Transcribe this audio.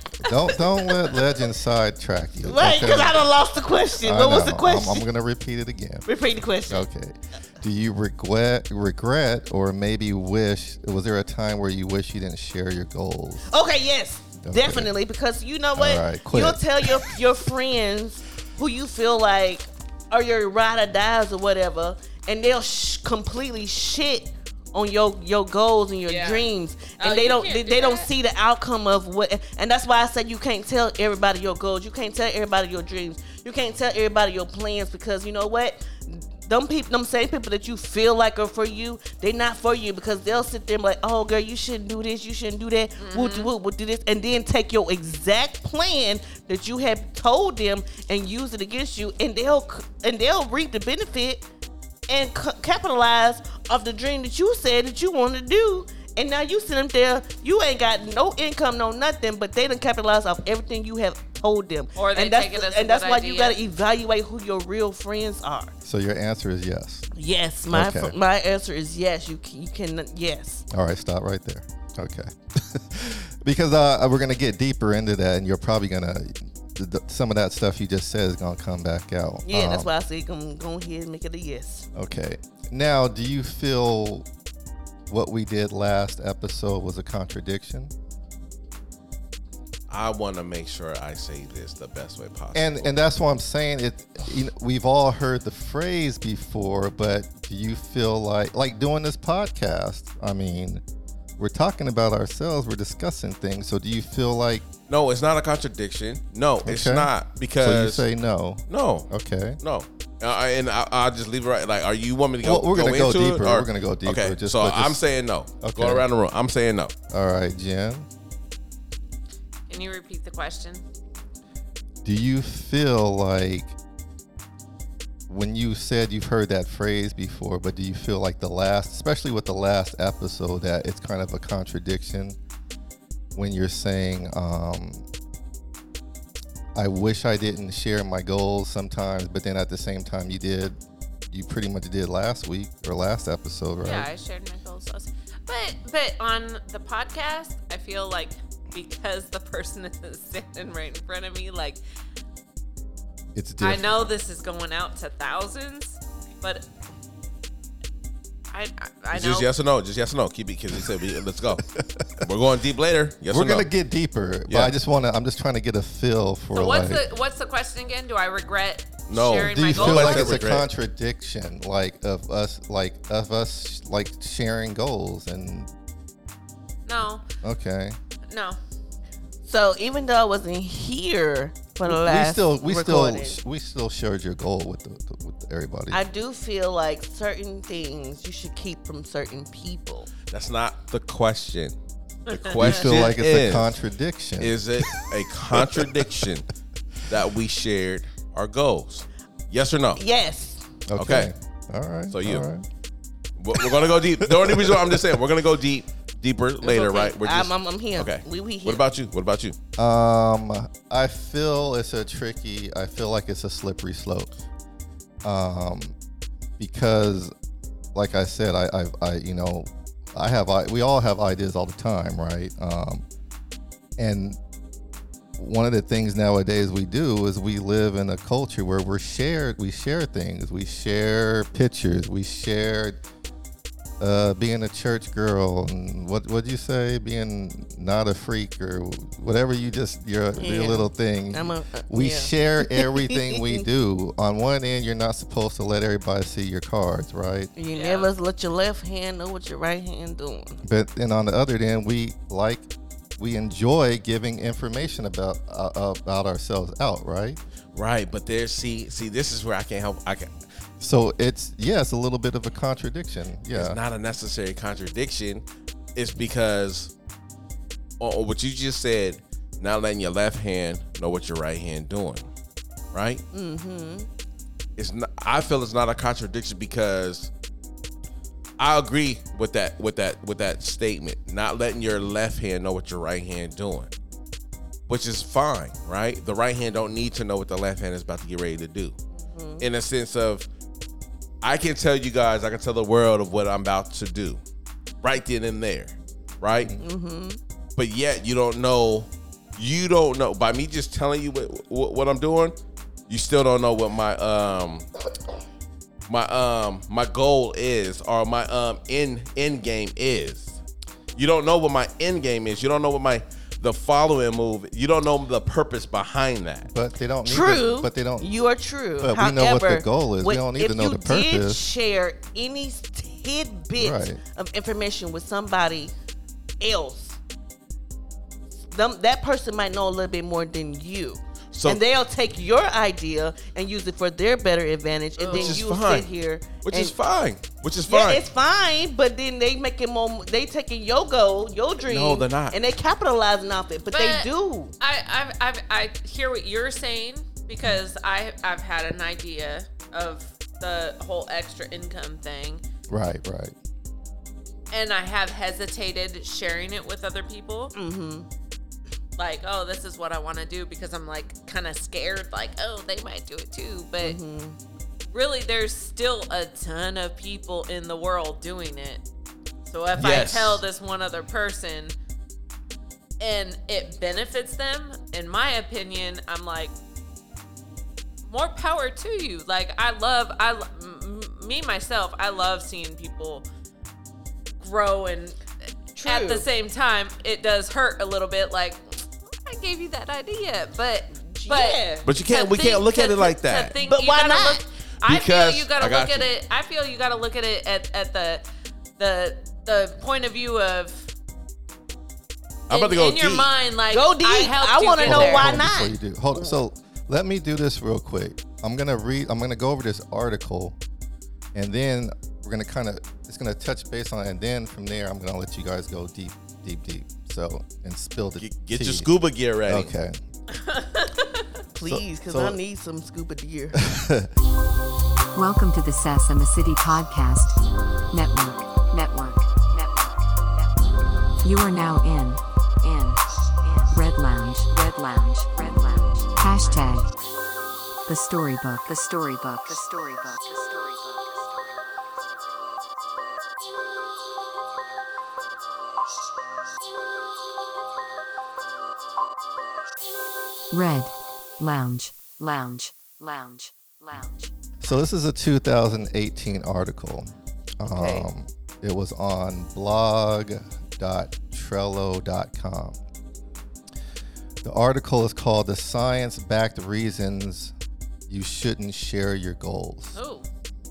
Don't don't let legend sidetrack you. Right, because okay? I done lost the question. I What was know. the question? I'm, I'm gonna repeat it again. Repeat the question. Okay. Do you regret regret or maybe wish? Was there a time where you wish you didn't share your goals? Okay, yes, Okay. definitely. Because you know what, All right, quit. you'll tell your your friends who you feel like are your ride or dies or whatever, and they'll sh- completely shit on your your goals and your Yeah. dreams, and Oh, they you don't can't they, do they don't that. see the outcome of what. And that's why I said you can't tell everybody your goals, you can't tell everybody your dreams, you can't tell everybody your plans because you know what. Them people, them same people that you feel like are for you, they not for you because they'll sit there and be like, "Oh, girl, you shouldn't do this, you shouldn't do that, woo, Mm-hmm. do woo, woo, do this," and then take your exact plan that you have told them and use it against you, and they'll c- and they'll reap the benefit and c- capitalize off the dream that you said that you wanted to do. And now you sit them there, you ain't got no income, no nothing, but they done capitalize off everything you have told them. Or they and that's, take it as a and that's good why you idea. gotta evaluate who your real friends are. So your answer is yes. Yes, my Okay. my answer is yes. You can, you can yes. All right, stop right there. Okay. because uh, we're going to get deeper into that, and you're probably going to, some of that stuff you just said is going to come back out. Yeah, that's Um, why I say go go ahead and make it a yes. Okay. Now, do you feel what we did last episode was a contradiction? I want to make sure I say this the best way possible. And and that's why I'm saying it. You know, we've all heard the phrase before, but do you feel like like doing this podcast? I mean, we're talking about ourselves. We're discussing things. So do you feel like? no, it's not a contradiction. No, it's Okay. not So you because say no. no, Okay. no. Uh, I- and I, I'll just leave it right. Like, are you want me to go? Well, we're gonna go into it, deeper. or- We're gonna go deeper, Okay, just- so but just- I'm saying no. Okay. Go around the room. I'm saying no. All right, Jen. Can you repeat the question? Do you feel like when you said you've heard that phrase before, but do you feel like the last, especially with the last episode, that it's kind of a contradiction when you're saying, um, I wish I didn't share my goals sometimes, but then at the same time, you did, you pretty much did last week or last episode, right? Yeah, I shared my goals. also. But but on the podcast, I feel like because the person is sitting right in front of me, like It's different. I know this is going out to thousands, but I I, I It's know just yes or no. Just yes or no. Keep it because they said we- let's go. We're going deep later. Yes We're or no. gonna get deeper, but Yeah. I just wanna. I'm just trying to get a feel for So like. what's the what's the question again? Do I regret No. sharing do my you goals? feel like it's a Regret. contradiction like of us like of us like sharing goals and no, okay no. So even though I wasn't here for the we last, still we recording, still we still shared your goal with the, with everybody I do feel like certain things you should keep from certain people. That's not the question. The you question feel like it's is, a contradiction is it a contradiction that we shared our goals? Yes or no? Yes. okay. all right So you- all right. We're, we're gonna go deep. The only reason why I'm just saying we're gonna go deep, deeper later, Okay. right? We're I'm, I'm, I'm here. okay. We, we here. What about you? What about you? um i feel it's a tricky i feel like it's a slippery slope um because like i said i i, I you know i have I, we all have ideas all the time right um and one of the things nowadays we do is we live in a culture where we're shared we share things we share pictures we share uh, being a church girl and what what'd you say being not a freak or whatever you just your, your Yeah. little thing I'm a- uh, we yeah. share everything we do on one end you're not supposed to let everybody see your cards right You never let your left hand know what your right hand doing. but then on the other end we like we enjoy giving information about uh, about ourselves out right Right, but there's see, see, this is where I can't help. I can. so it's yeah it's a little bit of a contradiction yeah It's not a necessary contradiction. It's because uh, what you just said, not letting your left hand know what your right hand doing, right? Mm-hmm. It's not. I feel it's not a contradiction because I agree with that with that with that statement. Not letting your left hand know what your right hand doing, which is fine, right? The right hand don't need to know what the left hand is about to get ready to do. In a sense of, I can tell you guys, I can tell the world of what I'm about to do, right then and there, right? Mm-hmm. But yet you don't know, you don't know. By me just telling you what, what, what I'm doing, you still don't know what my um my um my goal is or my um end end game is. You don't know what my end game is. You don't know what my the following move. You don't know the purpose behind that. but they don't need to- True. but they don't You are true. But we However, know what the goal is. We what- don't need to know the If you did purpose. share any tidbit Right. of information with somebody else, them, that person might know a little bit more than you. So- and they'll take your idea and use it for their better advantage, and then Which is you fine. sit here, Which and- is fine. Which is Yeah, fine. it's fine, but then they making more. They taking your goal, your dream. No, they're not. and they capitalizing off it. But, But- they do. I I've, I've, I hear what you're saying because I I've had an idea of the whole extra income thing, Right, right. and I have hesitated sharing it with other people. Mm-hmm. Like, oh, this is what I want to do because I'm like kind of scared. Like, oh, they might do it too, but. Really, there's still a ton of people in the world doing it. So if Yes. I tell this one other person and it benefits them, in my opinion, I'm like, more power to you. Like I love, I l- m- m- me myself, I love seeing people grow and at True. the same time, it does hurt a little bit. Like I gave you that idea, but but Yeah. but you can't. to We can't think- look to- at it to- like to that. think But you why gotta not? look- I feel Because- you gotta I got look at you. it. I feel you gotta look at it at, at the the the point of view of I'm about in, to go in your deep. mind. Like Go deep. I, helped I you wanna get know there. why Hold on, not? Before you do, hold on. So let me do this real quick. I'm gonna read. I'm gonna go over this article, and then we're gonna kind of it's gonna touch base on, it, and then from there I'm gonna let you guys go deep, deep, deep. So and spill the Get, get tea. your scuba gear ready. Okay. Please, because so- I need some scuba gear. Welcome to the Sasama City Podcast Network. Network. Network. Network. You are now in. In. in Red Lounge. Red Lounge. Red Lounge. Hashtag. The Storybook. The Storybook. The Storybook. The Storybook. Red. Lounge. Lounge. Lounge. Lounge. So this is a 2018 article. Okay. Um, it was on blog.trello.com. The article is called "The Science-Backed Reasons You Shouldn't Share Your Goals." Ooh.